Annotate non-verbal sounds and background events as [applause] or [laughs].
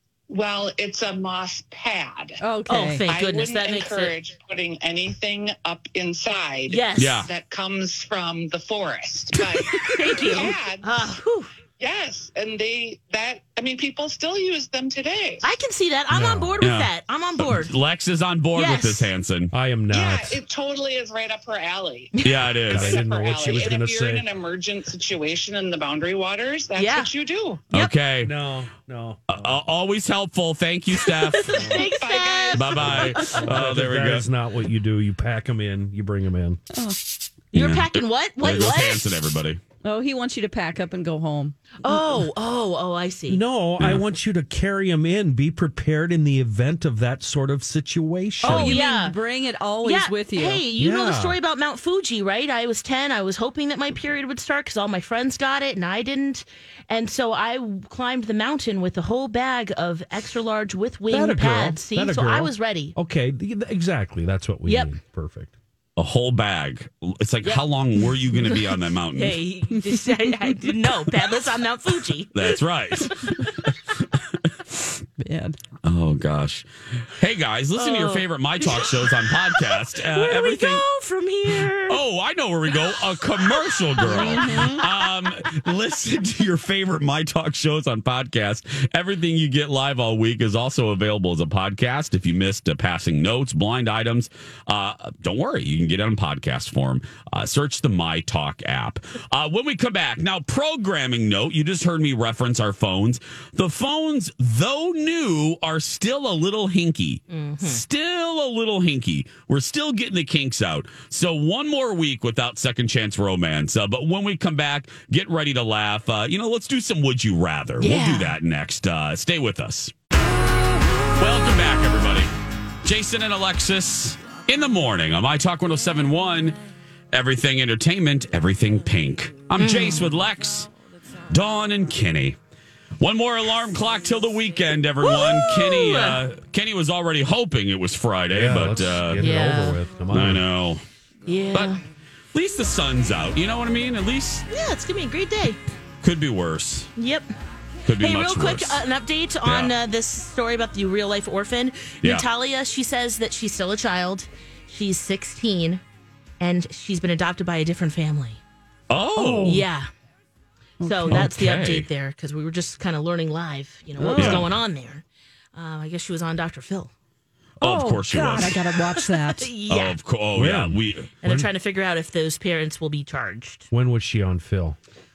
Well, it's a moss pad. Okay. Oh, thank goodness. I wouldn't That makes sense. encourage putting anything up inside. Yes. Yeah. That comes from the forest. [laughs] But Thank you. Ah, Pads, yes, and they that I mean people still use them today. I can see that. I'm on board with Yeah. that. I'm on board. Lex is on board Yes. with this, Hanson. I am Yeah, it totally is right up her alley. Yeah, it is. God, [laughs] I didn't know what she was and going to if you're in an say. emergent situation in the boundary waters, that's Yeah. what you do. Okay. No, no. Uh, always helpful. Thank you, Steph. Thanks, Steph. bye bye. Oh, there we That go. is not what you do. You pack them in. You bring them in. You're Yeah. packing what? What? There goes What? Hanson, everybody. Oh, he wants you to pack up and go home. Oh, oh, oh! I see. No, I want you to carry them in. Be prepared in the event of that sort of situation. Oh, you mean bring it always with you. Hey, you know the Yeah. story about Mount Fuji, right? I was 10. I was hoping that my period would start because all my friends got it and I didn't. And so I climbed the mountain with a whole bag of extra large with That a wing girl. pads. See, That a so I girl. was ready. Okay, th- exactly. That's what we Yep. need. Perfect. A whole bag. It's like, Yep. how long were you going to be on that mountain? Hey, [laughs] this- I, I didn't know. Padlets on Mount Fuji. That's right. [laughs] Oh gosh. Hey guys, listen to your Oh. favorite My Talk shows on podcast. Uh, Where do we everything. go from here? Oh, I know where we go. [laughs] A commercial girl. Mm-hmm. um, listen to your favorite My Talk shows on podcast. Everything you get live all week is also available as a podcast. If you missed uh, passing notes, blind items, uh, don't worry. You can get it on podcast form. Uh, search the My Talk app. Uh, when we come back, now, programming note, you just heard me reference our phones. The phones, though new, are still a little hinky. Still a little hinky. We're still getting the kinks out. So one more week without second chance romance. Uh, but when we come back, get ready to laugh. Uh, you know, let's do some would you rather. We'll Yeah. do that next. Uh, stay with us. Welcome back, everybody. Jason and Alexis in the morning on My Talk 1071. Everything entertainment, everything pink. I'm Jace with Lex, Dawn, and Kenny. One more alarm clock till the weekend, everyone. Kenny, uh, Kenny was already hoping it was Friday, Yeah, but let's uh, get it Yeah. over with. Come on. I know. Yeah. But at least the sun's out. You know what I mean? At least yeah, it's going to be a great day. could be worse. Yep. Could be hey, much real quick, worse. uh, an update on uh, this story about the real life orphan. Yeah. Natalia, she says that she's still a child. She's 16 and she's been adopted by a different family. Oh. Yeah. So Okay. that's the Okay. update there because we were just kind of learning live, you know, what was Yeah. going on there. Uh, I guess she was on Dr. Phil. Oh, of course she God, was. I gotta watch that. Oh, of course. Oh, yeah. We. And they're trying to figure out if those parents will be charged. When was she on Phil?